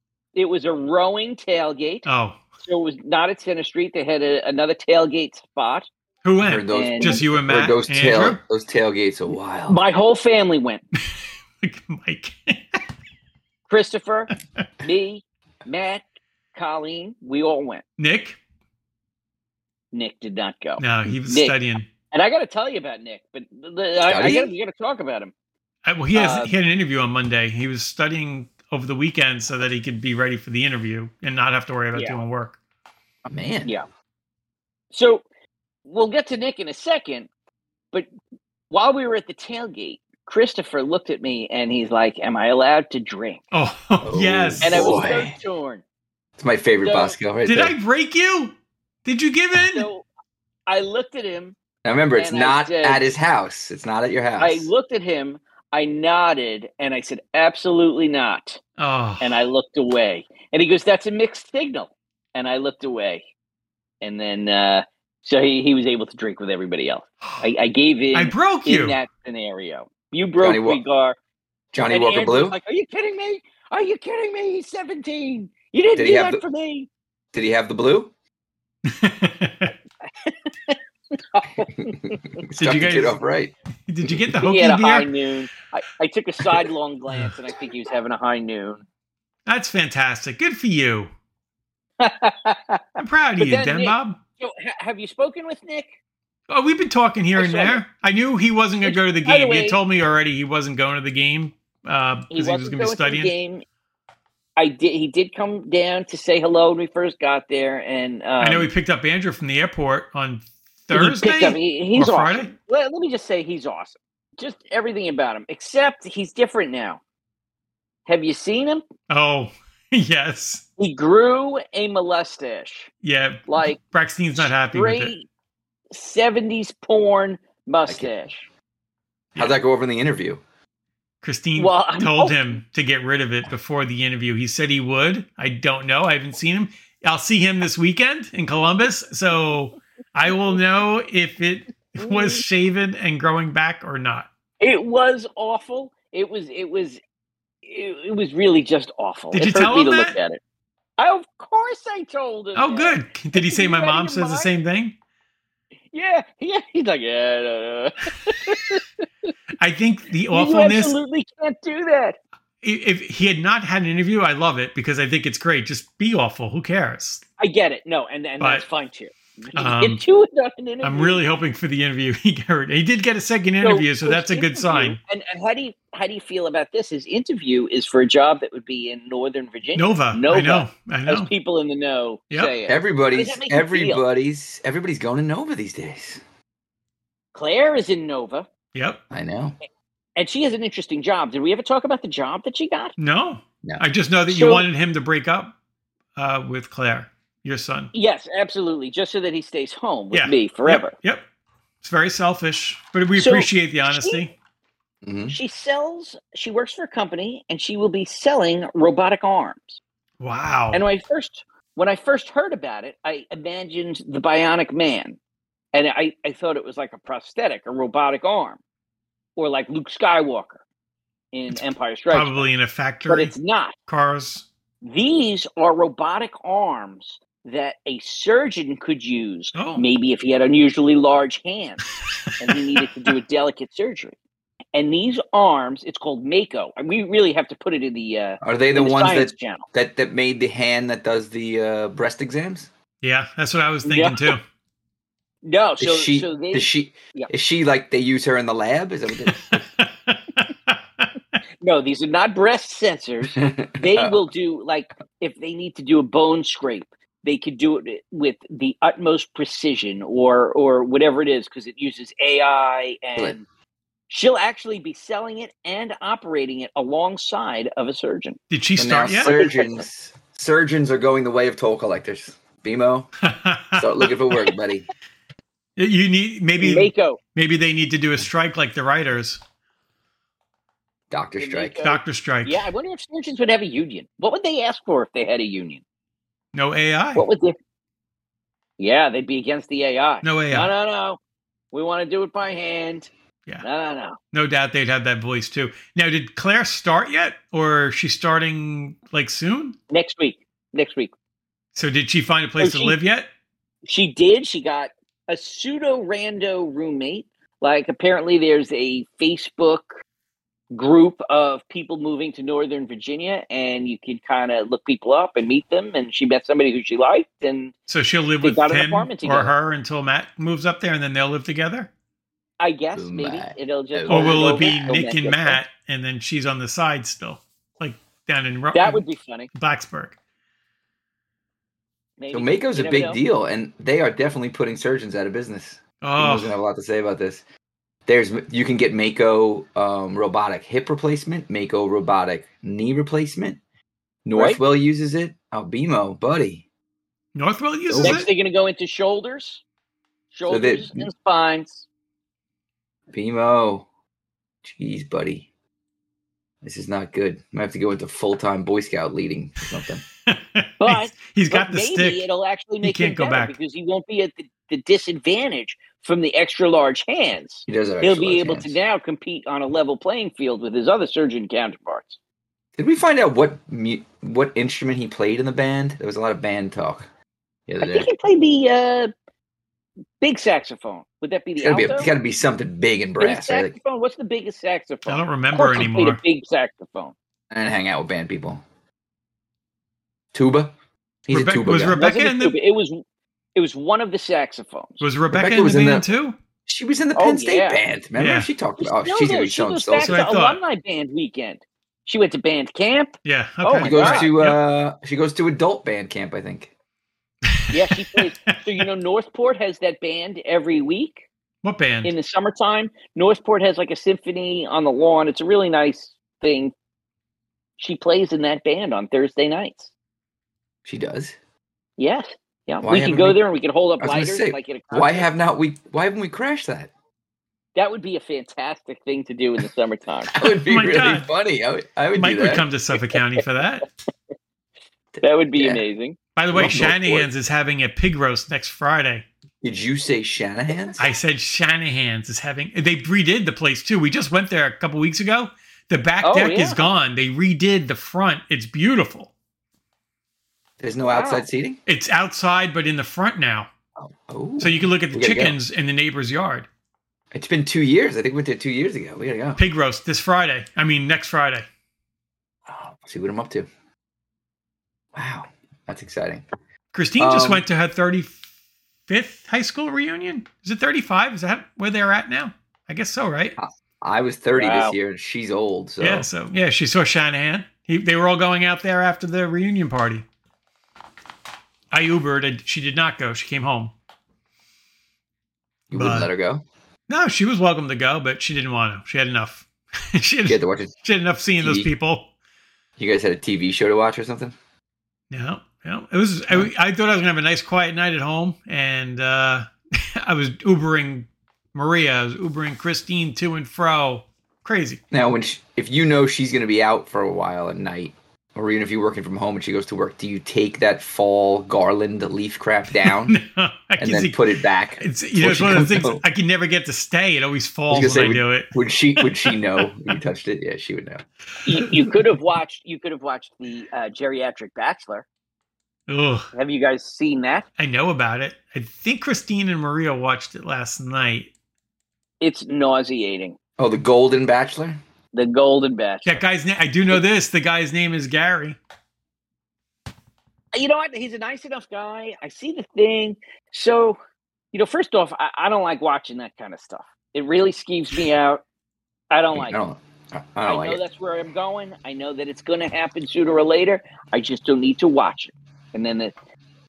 It was a rowing tailgate, Oh, so it was not at Center Street. They had a, another tailgate spot. who Heard went? those, And- Just you and heard Matt. those tail Andrew? those tailgates a while. My whole family went. Mike. Christopher, me, Matt, Colleen, we all went. Nick? Nick did not go. No, he was Nick. studying. And I got to tell you about Nick, but the, I, I Studying? gotta, you got to talk about him. Uh, well, he has Uh, he had an interview on Monday. He was studying over the weekend so that he could be ready for the interview and not have to worry about Yeah. doing work. Man, Yeah. So we'll get to Nick in a second, but while we were at the tailgate, Christopher looked at me and he's like, "Am I allowed to drink?" Oh, yes. And I was so Boy. torn. it's my favorite So- Bosco right Did there. I break you? Did you give in? So I looked at him. now remember, it's and I not said- at his house. It's not at your house. I looked at him. I nodded and I said, "Absolutely not." oh, and I looked away. And he goes, "That's a mixed signal." And I looked away, and then uh, so he, he was able to drink with everybody else. I, I gave in I broke in you. that scenario. You broke Johnny Wa- me, Gar. Johnny And Walker Andrew's Blue. Like, are you kidding me? Are you kidding me? He's seventeen. You didn't Did he do have that the- for me. Did he have the blue? Did you you guys- guys off right? Did you get the he had a Hokie high beer? noon. I, I took a sidelong glance, and I think he was having a high noon. That's fantastic. Good for you. so, I'm proud of But you, then Den Nick- Bob. ha- have you spoken with Nick? Oh, we've been talking here I and saw there. I knew he wasn't going Which, to go to the by the game. You way- had told me already he wasn't going to the game because he, was going to be going the studying. game. I did. He did come down to say hello when we first got there, and um, I know he picked up Andrew from the airport on he picked Thursday. up- E- he- he's or awesome. Friday? Let, let me just say he's awesome. Just everything about him, except he's different now. Have you seen him? oh, yes. He grew a mustache, Yeah. like Braxton's not happy with it. straight seventies porn mustache. How'd that go over in the interview? Christine Well, I'm told hoping- him to get rid of it before the interview. He said he would. I don't know. I haven't seen him. I'll see him this weekend in Columbus, so I will know if it was Mm. shaven and growing back or not. It was awful. It was. It was. It, it was really just awful. Did it you hurt tell me him to look that? at it. I, of course, I told him. Oh, that. good. Did he say You my ready mom to says the mine? same thing? Yeah, yeah. He's like, yeah, no, no. I think the You awfulness. absolutely can't do that. If he had not had an interview, I love it because I think it's great. Just be awful. Who cares? I get it. No, and and that's But, fine too. You um, get two and not an interview. I'm really hoping for the interview. He got, he did get a second So interview, so his that's a good interview- sign. And, and how do you how do you feel about this? His interview is for a job that would be in Northern Virginia. Nova, I Nova. know, I Those know. people in the know Yep. say it. Everybody's How does that make you feel? everybody's everybody's going to Nova these days. Claire is in Nova, Yep. I know. and she has an interesting job. Did we ever talk about the job that she got? No. No. I just know that you So- wanted him to break up uh, with Claire, your son. Yes, absolutely. Just so that he stays home with Yeah. me forever. Yep. yep. It's very selfish, but we So- appreciate the honesty. Mhm. She sells. She works for a company, and she will be selling robotic arms. Wow. And when I first when I first heard about it, I imagined the Bionic Man, and I, I thought it was like a prosthetic, a robotic arm, or like Luke Skywalker in Empire Strikes. Back. Probably in a But factory. it's not. Cars. These are robotic arms that a surgeon could use, Oh. maybe if he had unusually large hands and he needed to do a delicate surgery. And these arms, it's called Mako. And We really have to put it in the uh, Are they the in ones science that, channel. that that made the hand that does the uh, breast exams? Yeah, that's what I was thinking too. No, Is so she? so they is she? yeah. Is she like they use her in the lab? Is that what it no, these are not breast sensors. is? they Oh. will do like if they need to do a bone scrape they could do it with the utmost precision or or whatever it is because it uses ai and Right. she'll actually be selling it and operating it alongside of a surgeon Did she So now start yet? surgeons surgeons are going the way of toll collectors. BMO, start looking for work, buddy. you need maybe mako maybe they need to do a strike like the writers, Doctor strike. Mako. Doctor Strike. yeah i wonder if surgeons would have a union what would they ask for if they had a union No AI. what would they yeah they'd be against the ai No AI. no no no we want to do it by hand Yeah. no no no No doubt they'd have that voice too. Now, did Claire start yet, or is she starting like soon? next week next week So, did she find a place to she- live yet? She did. She got a pseudo rando roommate. Like apparently there's a Facebook group of people moving to Northern Virginia and you can kind of look people up and meet them and she met somebody who she liked and So she'll live They with got an him apartment or together. her until Matt moves up there, and then they'll live together. I guess Oh maybe my. it'll just Oh, Or will over it be till Nick and gets Matt, and then she's on the side still, like down in Ro- there. That would be funny. Blacksburg? Maybe. So Mako's You a never big know. deal, and they are definitely putting surgeons out of business. BMO's gonna Oh, have a lot to say about this. There's you can get Mako um, robotic hip replacement, Mako robotic knee replacement. Right. Northwell uses it. Albimo, buddy. Northwell uses Next it. they're going to go into shoulders, So they- shoulders and spines. BMO. Jeez, buddy. This is not good. I have to go into full time Boy Scout leading or something. But- He's- he's But got the maybe stick. It'll actually make can't him go better back. because he won't be at the, the disadvantage from the extra large hands. He does have He'll extra be large able to hands. now compete on a level playing field with his other surgeon counterparts. Did we find out what mu- what instrument he played in the band? There was a lot of band talk the I other think day. he played the uh, big saxophone. Would that be It's the gotta be, alto? it's gotta be something big and Big brass, right? Like, saxophone? What's the biggest saxophone? I don't Of remember course he played anymore. a big saxophone. and hang out with band people. Tuba. He's Rebecca- a tuba was guy. Rebe- Rebecca Wasn't it and the- stupid? it was it was one of the saxophones. Was Rebecca, Rebecca in was the in band the- too? she was in the Oh, Penn State yeah. band. Remember Yeah. she talked She's about? Oh, still she's gonna there. be She showing goes so back So I to thought- alumni band weekend. She went to band camp. Yeah. Okay. Oh my She goes God. to Yep. uh, she goes to adult band camp, I think. Yeah, she plays. so you know, Northport has that band every week What band? in the summertime. Northport has like a symphony on the lawn. It's a really nice thing. She plays in that band on Thursday nights. She does. Yes, yeah, Why we can haven't go we- there and we can hold I up was gonna lighters say, like at a Why concert. have not we? Why haven't we crashed that? that would be a fantastic thing to do in the summertime. That would be Oh my really God. funny. I would, I would Mike do would that. come to Suffolk County for that. that would be Yeah. amazing. By the way, Love Northport. Shanahan's is having a pig roast next Friday. Did you say Shanahan's? I said Shanahan's is having. They redid the place too. We just went there a couple weeks ago. The back Oh, deck is yeah. gone. They redid the front. It's beautiful. There's no Wow. outside seating. It's outside, but in the front now, Oh, oh. so you can look at the We gotta go. chickens in the neighbor's yard. it's been two years. I think we went there two years ago. We gotta go. Pig roast this Friday. I mean next Friday. Oh, see what I'm up to. Wow, that's exciting. Christine just Um, went to her thirty fifth high school reunion. Is it thirty five? Is that where they're at now? I guess so, right? I was 30 Wow. this year, and she's old. So Yeah. So yeah, she saw Shanahan. He, they were all going out there after the reunion party. I Ubered. And she did not go. She came home. you wouldn't But- let her go. No, she was welcome to go, but she didn't want to. She had enough. she, had, You had to watch it. she had enough seeing those TV. people. You guys had a TV show to watch or something. No, no. It was. I, I thought I was gonna have a nice, quiet night at home, and uh, I was Ubering Maria. I was Ubering Christine to and fro. Crazy. Now, when she, if you know she's going to be out for a while at night, or even if you're working from home and she goes to work, do you take that fall garland leaf crap down I can and then see- put it back? it's you know it's before one she of the comes things home? I can never get to stay. It always falls gonna when say, I do it. Would she? Would she know if you touched it? Yeah, she would know. You, you could have watched. You could have watched the uh, geriatric bachelor. Ugh. Have you guys seen that? I know about it. I think Christine and Maria watched it last night. It's nauseating. Oh, the Golden Bachelor. The Golden Bachelor. That guy's name. I do know this. The guy's name is Gary. You know what? He's a nice enough guy. I see the thing. So, you know, first off, I, I don't like watching that kind of stuff. It really skeeves me out. I don't like I it. don't. I don't I, like know it. that's where I'm going. I know that it's going to happen sooner or later. I just don't need to watch it. And then, the,